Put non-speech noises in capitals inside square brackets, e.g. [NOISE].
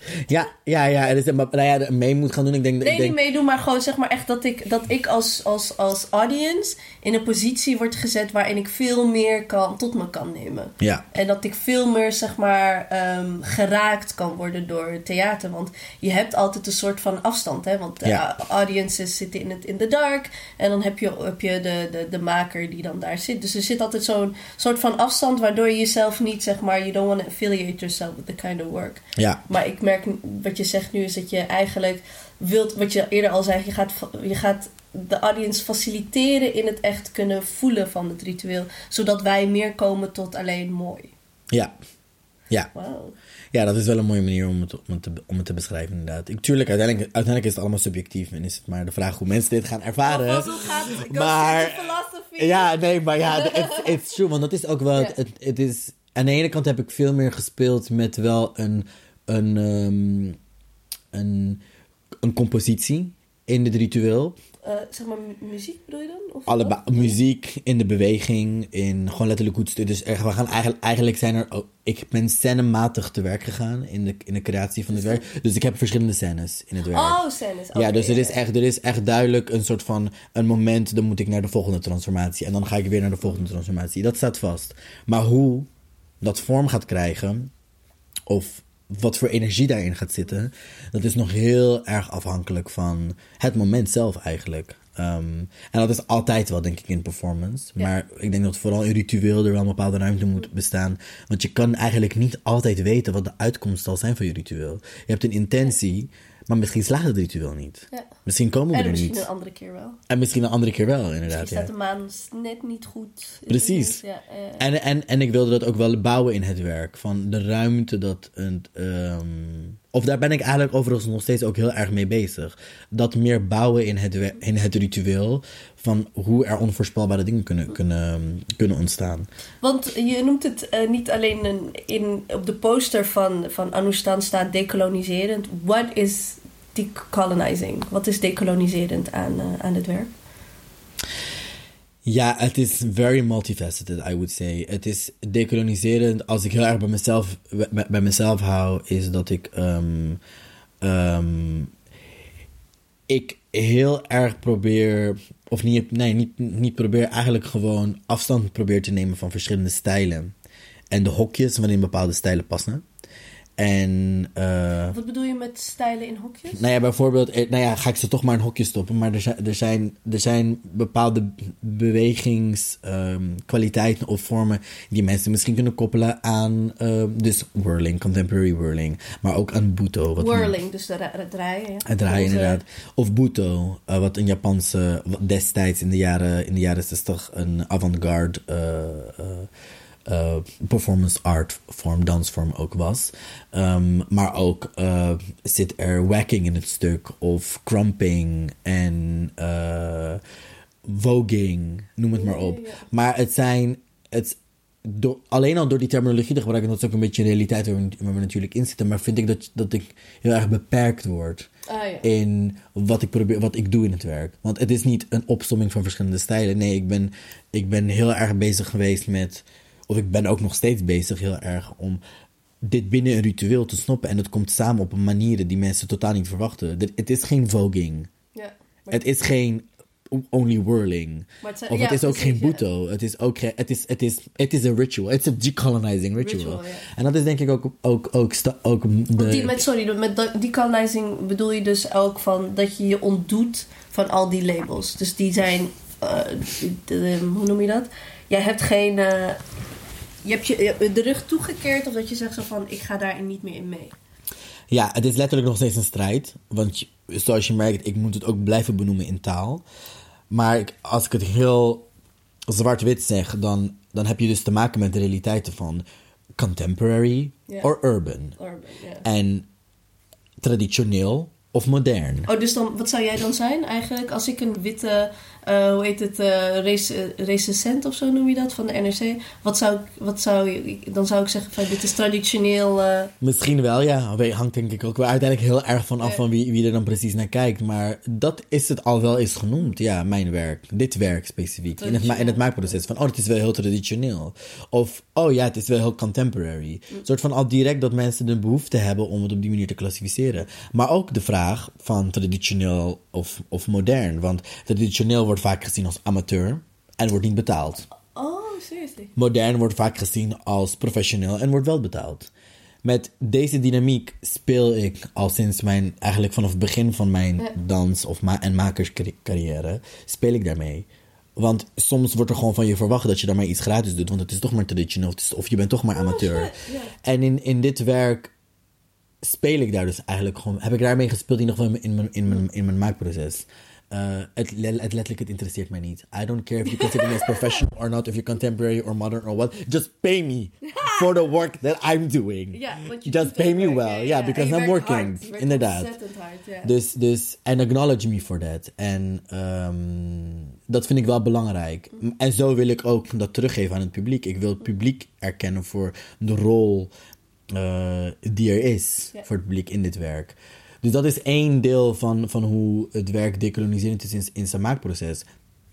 Ja, ja, ja. Dus, maar, nou ja, mee moet gaan doen. Ik denk, Nee, ik denk, niet meedoen, maar gewoon zeg maar echt dat ik, dat ik als, als, als audience in een positie word gezet waarin ik veel meer kan, tot me kan nemen. Ja, En dat ik veel meer, zeg maar, ehm, geraakt kan worden door het theater. Want je hebt altijd een soort van afstand, hè. Want de Ja. a- audiences zitten in het in the dark. En dan heb je, heb je de, de, de maker die dan daar zit. Dus er zit altijd zo'n soort van afstand waardoor je jezelf niet, zeg maar... You don't want to affiliate yourself with the kind of work. ja, Maar ik merk, wat je zegt nu, is dat je eigenlijk wilt... Wat je eerder al zei, je gaat, je gaat de audience faciliteren in het echt kunnen voelen van het ritueel. Zodat wij meer komen tot alleen mooi. ja. Ja, ja, dat is wel een mooie manier om het, om het, te, om het te beschrijven, inderdaad. Ik, tuurlijk, uiteindelijk, uiteindelijk is het allemaal subjectief en is het maar de vraag hoe mensen dit gaan ervaren. Gaat het? Maar-. Ja, nee, maar ja, it's, it's true. Want dat is ook wel. [LAUGHS] Het, het is, aan de ene kant heb ik veel meer gespeeld met wel een, een, ehm, een, een compositie in dit ritueel. Eh, zeg maar mu- muziek bedoel je dan? Of Allebei, muziek, in de beweging, in gewoon letterlijk het stu- Dus er, we gaan eigenlijk, eigenlijk zijn er. ook- ik ben scènematig te werk gegaan in de, in de creatie van het werk. Dus ik heb verschillende scènes in het werk. Oh, scènes. Ja, Oké, dus er is, echt, er is echt duidelijk een soort van een moment, dan moet ik naar de volgende transformatie. En dan ga ik weer naar de volgende transformatie. Dat staat vast. Maar hoe dat vorm gaat krijgen, of wat voor energie daarin gaat zitten, dat is nog heel erg afhankelijk van het moment zelf eigenlijk. Ehm, en dat is altijd wel, denk ik, in performance. Ja. Maar ik denk dat vooral in ritueel er wel een bepaalde ruimte moet bestaan. Want je kan eigenlijk niet altijd weten wat de uitkomst zal zijn van je ritueel. Je hebt een intentie, maar misschien slaagt het ritueel niet. Ja. Misschien komen we En er misschien niet. een andere keer wel. En misschien een andere keer wel, Misschien inderdaad. staat Ja. de maan net niet goed. Precies. ja. En, en, en ik wilde dat ook wel bouwen in het werk. Van de ruimte dat een. ehm, of daar ben ik eigenlijk overigens nog steeds ook heel erg mee bezig. Dat meer bouwen in het, in het ritueel. Van hoe er onvoorspelbare dingen kunnen, kunnen, kunnen ontstaan. Want je noemt het eh, niet alleen een, in, op de poster van, van Anustan staat dekoloniserend. What is decolonizing? Wat is dekoloniserend aan, eh, aan dit werk? Ja, het is very multifaceted, I would say. Het is dekoloniserend. Als ik heel erg bij mezelf, bij mezelf hou, is dat ik. ehm, ehm, ik heel erg probeer. Of niet, nee, niet, niet probeer. Eigenlijk gewoon afstand probeer te nemen van verschillende stijlen. En de hokjes waarin bepaalde stijlen passen. En. eh, Wat bedoel je met stijlen in hokjes? nou ja, bijvoorbeeld, eh, nou ja, ga ik ze toch maar in een hokje stoppen. Maar er zijn, er zijn, er zijn bepaalde bewegingskwaliteiten of vormen die mensen misschien kunnen koppelen aan, ehm, dus whirling, contemporary whirling. Maar ook aan buto. Wat Whirling, dus de het draaien. Ja. het draaien inderdaad. Of buto, eh, wat een Japanse, destijds in de jaren, in de jaren 60 een avant-garde eh, performance art vorm, dansvorm ook was. Ehm, maar ook eh, zit er wacking in het stuk of crumping en eh, voging, noem het maar op. Maar het zijn, het, door, alleen al door die terminologie te gebruiken, dat is ook een beetje een realiteit waar we, waar we natuurlijk in zitten. Maar vind ik dat, dat ik heel erg beperkt word Ah, ja. in wat ik probeer, wat ik doe in het werk. Want het is niet een opsomming van verschillende stijlen. Nee, ik ben, ik ben heel erg bezig geweest met, of ik ben ook nog steeds bezig heel erg om dit binnen een ritueel te snoppen. En het komt samen op een manier die mensen totaal niet verwachten. Dit- Het is geen voging. Ja. Het is geen only whirling. Maar het zijn- Of ja, het is ook precies, geen ja. buto. Het is ook het is, het is, het is een ritual. Het is een decolonizing ritual. Ritual, ja. En dat is denk ik ook, ook, ook, de... Die, met, sorry, met de- decolonizing bedoel je dus ook van dat je je ontdoet van al die labels. Dus die zijn, eh, de- hoe noem je dat? Jij hebt geen, eh, je hebt je, de rug toegekeerd of dat je zegt zo van ik ga daarin niet meer in mee. Ja, het is letterlijk nog steeds een strijd. Want zoals je merkt, ik moet het ook blijven benoemen in taal. Maar ik- als ik het heel zwart-wit zeg, dan, dan heb je dus te maken met de realiteiten van contemporary or urban. Urban. En traditioneel of modern. Oh, dus dan, wat zou jij dan zijn eigenlijk? Als ik een witte, uh, hoe heet het, uh, race, recensent of zo noem je dat, van de NRC. Wat zou, wat zou je, dan zou ik zeggen van dit is traditioneel... Uh... Misschien wel, ja. Hangt denk ik ook wel uiteindelijk heel erg van af van wie, wie er dan precies naar kijkt. Maar dat is het al wel eens genoemd, ja, mijn werk. Dit werk specifiek. In het, in het maakproces. Van, oh, het is wel heel traditioneel. Of, oh ja, het is wel heel contemporary. Een soort van al direct dat mensen de behoefte hebben om het op die manier te klassificeren. Maar ook de vraag van traditioneel of, of modern. Want traditioneel wordt vaak gezien als amateur en wordt niet betaald. Oh, seriously? Modern wordt vaak gezien als professioneel en wordt wel betaald. Met deze dynamiek speel ik al sinds mijn, eigenlijk vanaf het begin van mijn dans- of ma en makerscarrière, speel ik daarmee. Want soms wordt er gewoon van je verwacht dat je maar iets gratis doet, want het is toch maar traditioneel of je bent toch maar oh, amateur. En in, in dit werk speel ik daar dus eigenlijk gewoon, heb ik daarmee gespeeld in ieder geval in mijn, in mijn, in mijn maakproces. Uh, het, het, letterlijk, het interesseert mij niet. I don't care if you consider me as professional or not, if you're contemporary or modern or what. Just pay me for the work that I'm doing. Just pay me well. Yeah, because I'm working. Inderdaad. Hard, Dus, dus, and acknowledge me for that. En um, dat vind ik wel belangrijk. En zo wil ik ook dat teruggeven aan het publiek. Ik wil het publiek erkennen voor de rol uh, die er is voor het publiek in dit werk. Dus dat is één deel van, van hoe het werk decoloniserend is in, in zijn maakproces.